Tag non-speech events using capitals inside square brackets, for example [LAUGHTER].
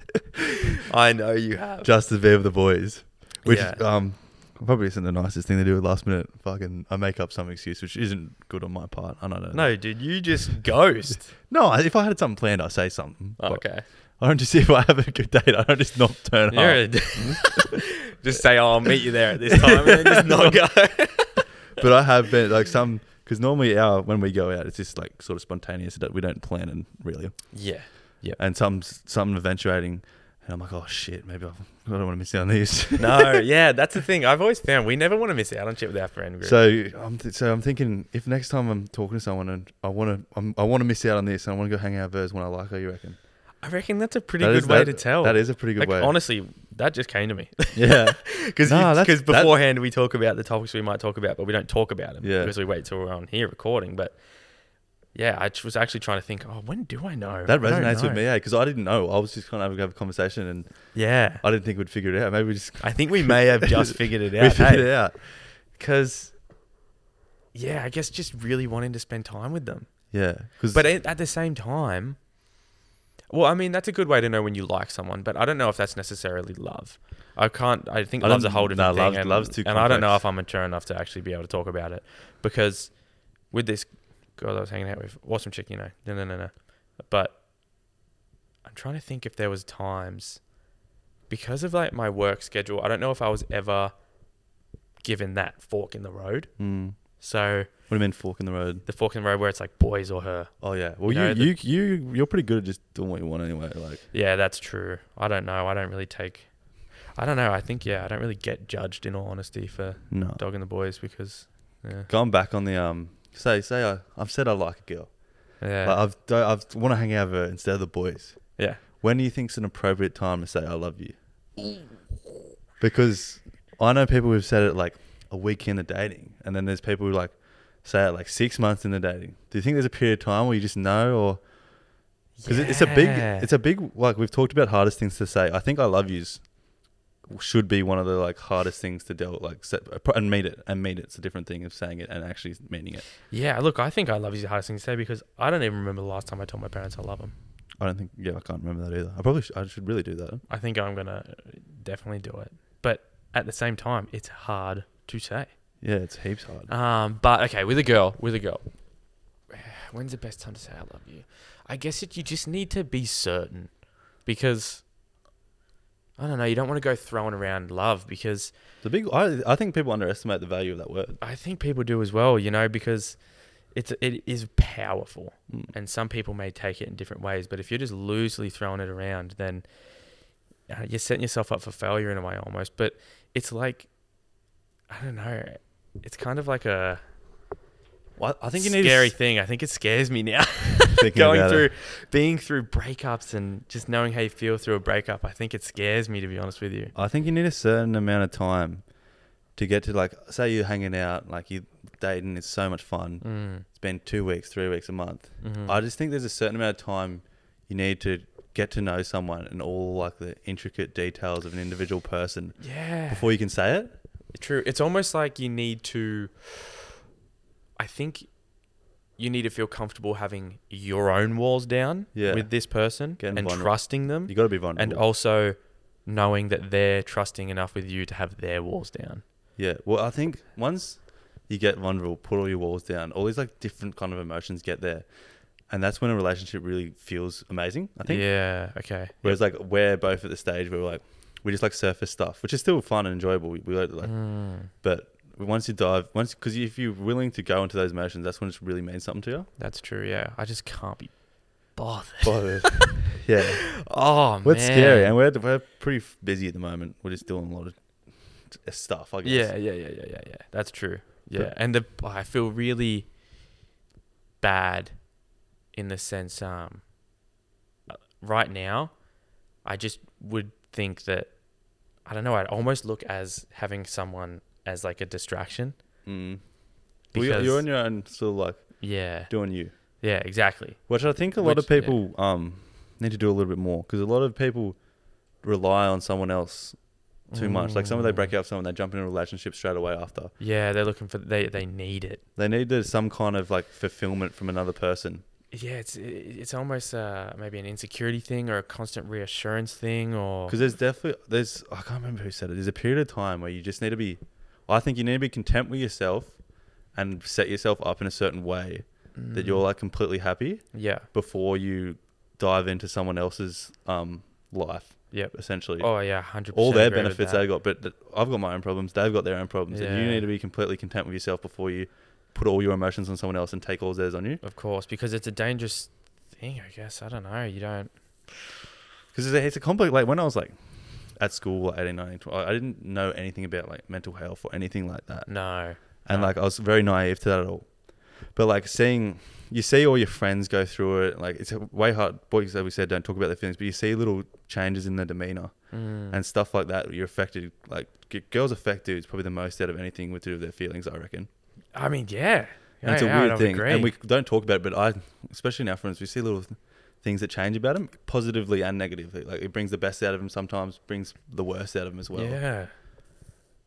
I know you have. just to be with the boys, which Yeah. um probably isn't the nicest thing to do at last minute. Fucking, I make up some excuse which isn't good on my part. I don't know. No, dude, you just ghost. no. I- If I had something planned, I say something. but Oh, okay. I don't just [LAUGHS] if I have a good date. I don't just not turn You're [LAUGHS] up. a d- just say, oh, I'll meet you there at this time, and then just not go. but I have been like some because normally our when we go out, it's just like sort of spontaneous. that We don't plan and really, Yeah. and some some eventuating, and I'm like, oh shit, maybe I've, I don't want to miss out on [LAUGHS] this. No, yeah, that's the thing. I've always found we never want to miss out on shit with our friend group. so I'm th- so I'm thinking if next time I'm talking to someone and I want to I'm, I want to miss out on this and I want to go hang out with hers when I like her, you reckon? I reckon that's a pretty That good is- way that- to tell. That is a pretty good Like, way. Honestly, that just came to [LAUGHS] me. [LAUGHS] yeah, Because Nah, that's- that- beforehand we talk about the topics we might talk about, but we don't talk about them Yeah. because we wait till we're on here recording. But yeah, I ch- was actually trying to think, oh, when do I know? that I don't resonates with know. me, yeah, because I didn't know. I was just kind of having a conversation and [LAUGHS] Yeah, I didn't think we'd figure it out. Maybe we just I think we may have just figured it [LAUGHS] we out. figured [LAUGHS] it out. Because yeah, I guess just really wanting to spend time with them, Yeah, because but at at the same time, well, I mean that's a good way to know when you like someone, but I don't know if that's necessarily love. I can't. I think I love's a don't- no, whole different thing. love's- and, love's too and I don't know complex. if I'm mature enough to actually be able to talk about it because with this girl I was hanging out with, awesome chick, you know, no, no, no, no. But I'm trying to think if there was times because of like my work schedule. I don't know if I was ever given that fork in the road. Mm. So What do you mean fork in the road? the fork in the road where it's like boys or her. Oh yeah. Well, You you know, you, you you you're pretty good at just doing what you want anyway. Like Yeah, that's true. I don't know. I don't really take. I don't know. I think yeah, I don't really get judged in all honesty for no. dogging the boys because yeah, Going back on the um, say say I I've said I like a girl. yeah, Like I've do- I've want to hang out with her instead of the boys. yeah. When do you think's an appropriate time to say I love you? Because I know people who've said it like a week into dating, and then there's people who like say it like six months into dating. Do you think there's a period of time where you just know, or because it's a big Yeah. it's a big like we've talked about hardest things to say. I think I love yous should be one of the like hardest things to deal with, like set, uh, and meet it and meet it's a different thing of saying it and actually meaning it. yeah. Look, I think I love you is the hardest thing to say because I don't even remember the last time I told my parents I love them. I don't think yeah I can't remember that either. I probably sh- I should really do that. I think I'm gonna definitely do it, but at the same time, it's hard to say. Yeah, it's heaps hard. Um, but okay, with a girl, with a girl. [SIGHS] When's the best time to say I love you? I guess it, you just need to be certain, because I don't know. You don't want to go throwing around love because The big, I, I think people underestimate the value of that word. I think people do as well. You know, because it's it is powerful, Mm. and some people may take it in different ways. But if you're just loosely throwing it around, then uh, you're setting yourself up for failure in a way almost. But it's like I don't know. It's kind of like a Well, I think you need to scary s- thing. I think it scares me now. Thinking [LAUGHS] Going about through it. being through breakups and just knowing how you feel through a breakup, I think it scares me to be honest with you. I think you need a certain amount of time to get to like, say you're hanging out, like you dating is so much fun. Mm. It's been two weeks, three weeks, a month. Mhm. I just think there's a certain amount of time you need to get to know someone and all like the intricate details of an individual person yeah. before you can say it. True. It's almost like you need to. I think you need to feel comfortable having your own walls down Yeah. with this person Getting and vulnerable. trusting them, You got to be Mm. and vulnerable. also knowing that they're trusting enough with you to have their walls down. yeah. Well, I think once you get vulnerable, put all your walls down, all these like different kind of emotions get there. And that's when a relationship really feels amazing, I think. Yeah. Okay. Whereas like we're both at the stage where we're like we just like surface stuff, which is still fun and enjoyable. We, we like, like Mm. but once you dive, once because if you're willing to go into those emotions, that's when it really means something to [LAUGHS] you. That's true. Yeah. I just can't be bothered. [LAUGHS] yeah, Oh, well, it's man. scary, and we're we're pretty f- busy at the moment. We're just doing a lot of t- stuff, I guess. Yeah, yeah, yeah, yeah, yeah, yeah. That's true. Yeah, But- and the oh, I feel really bad in the sense um uh, right now I just would think that I don't know, I'd almost look as having someone as like a distraction. Mm. Well, you're, Because- you're on your own, still like Yeah. doing you, Yeah, exactly. which I think a lot of Which- yeah. people um need to do a little bit more because a lot of people rely on someone else too much. Like someone they break Mm. up, with someone they jump into a relationship straight away after. Yeah, they're looking for they they need it. They need there's some kind of like fulfillment from another person. Yeah, it's it- it's almost uh maybe an insecurity thing or a constant reassurance thing or Because there's definitely there's I can't remember who said it. There's a period of time where you just need to be. I think you need to be content with yourself, and set yourself up in a certain way that you're like completely happy Mm. yeah. before you dive into someone else's um life. Yep. Essentially, Oh yeah, hundred percent. all their benefits they've got, but th- I've got my own problems. They've got their own problems, and you Yeah. need to be completely content with yourself before you put all your emotions on someone else and take all theirs on you. Of course, because it's a dangerous thing, I guess. I don't know. You don't. because it's a, it's a complex like when i was like at school like 18 19 20, i didn't know anything about like mental health or anything like that No. and no. like i was very naive to that at all but like seeing you see all your friends go through it like it's way hard boys that we said don't talk about their feelings but you see little changes in their demeanor Mm. and stuff like that you're affected like g- girls affect dudes probably the most out of anything with do with their feelings i reckon I mean, yeah. and it's a Yeah, I weird would thing agree. and we don't talk about it but i especially in our friends we see little th- things that change about them positively and negatively like it brings the best out of them sometimes brings the worst out of them as well Yeah.